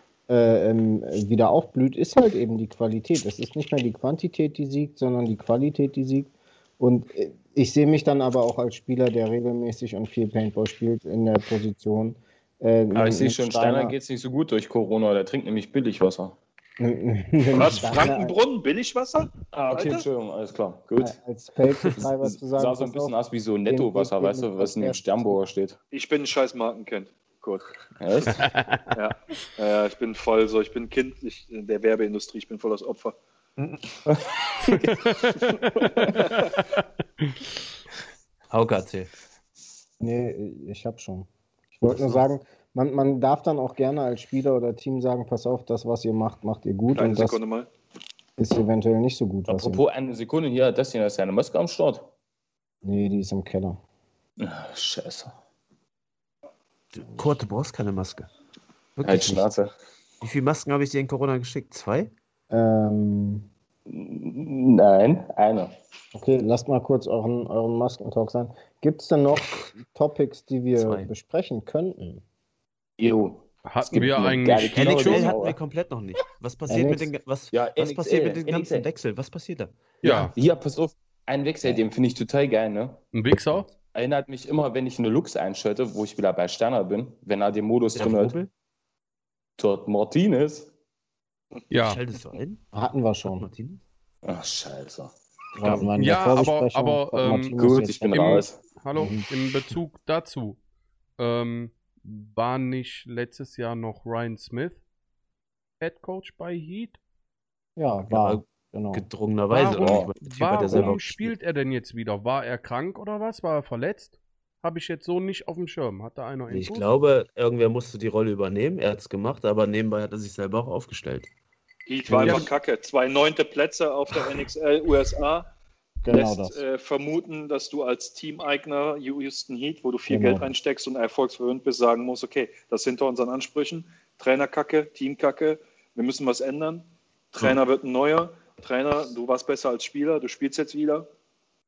äh, ähm, wieder aufblüht, ist halt eben die Qualität. Es ist nicht mehr die Quantität, die siegt, sondern die Qualität, die siegt. Und äh, ich sehe mich dann aber auch als Spieler, der regelmäßig und viel Paintball spielt, in der Position. Äh, aber ich sehe schon, Steiner, Steiner geht es nicht so gut durch Corona, der trinkt nämlich Billigwasser. Was? Frankenbrunnen, Billigwasser? Ah, okay, Alter? Entschuldigung, alles klar. Gut. Als Feldbetreiber zu sagen. Sah so ein bisschen aus wie so Nettowasser, weißt du, was in dem Sternbohrer steht. Ich bin ein scheiß Markenkind. Gut. Echt? ja. ja. Ich bin voll so, ich bin Kind ich, der Werbeindustrie, ich bin voll das Opfer. Hauke, Nee, ich hab schon. Ich wollte nur sagen, man, man darf dann auch gerne als Spieler oder Team sagen, pass auf, das, was ihr macht, macht ihr gut. Eine und Sekunde mal. Ist eventuell nicht so gut. Apropos eine Sekunde, hier, das hier ist ja eine Maske am Start. Nee, die ist im Keller. Ach, scheiße. Kurt, du brauchst keine Maske. Wirklich halt Schnauze. Wie viele Masken habe ich dir in Corona geschickt? Zwei? Ähm, Nein, eine. Okay, lasst mal kurz euren, euren Maskentalk sein. Gibt es denn noch Topics, die wir Zwei. besprechen könnten? Jo. Hatten wir eigentlich NHL schon? hatten wir komplett noch nicht. Was passiert mit den, was, ja, was NXL, passiert mit den ganzen NXL. Wechsel? Was passiert da? Ja. Hier, pass auf. Ein Wechsel, den finde ich total geil, ne? Ein Wichser? Erinnert mich immer, wenn ich eine Lux einschalte, wo ich wieder bei Sterner bin, wenn er den Modus drin hat. Dort Martinez. Ja. Schaltest du ein? Hatten wir schon. Martinez? Ach, scheiße. Ja, ja aber, aber ähm, gut, ich bin im, raus. Hallo, mhm. in Bezug dazu. Ähm, war nicht letztes Jahr noch Ryan Smith Head Coach bei Heat? Ja, war. Genau. Gedrungenerweise. Warum, warum spielt er denn jetzt wieder? War er krank oder was? War er verletzt? Habe ich jetzt so nicht auf dem Schirm. Hat da einer Ich glaube, irgendwer musste die Rolle übernehmen. Er hat es gemacht, aber nebenbei hat er sich selber auch aufgestellt. Heat war ja. einfach kacke. Zwei neunte Plätze auf der NXL USA. Genau lässt äh, vermuten, dass du als Teameigner Houston Heat, wo du viel genau. Geld reinsteckst und erfolgsverwöhnt bist, sagen musst, okay, das ist hinter unseren Ansprüchen. Trainerkacke, Teamkacke, wir müssen was ändern. Trainer ja. wird ein neuer. Trainer, du warst besser als Spieler, du spielst jetzt wieder.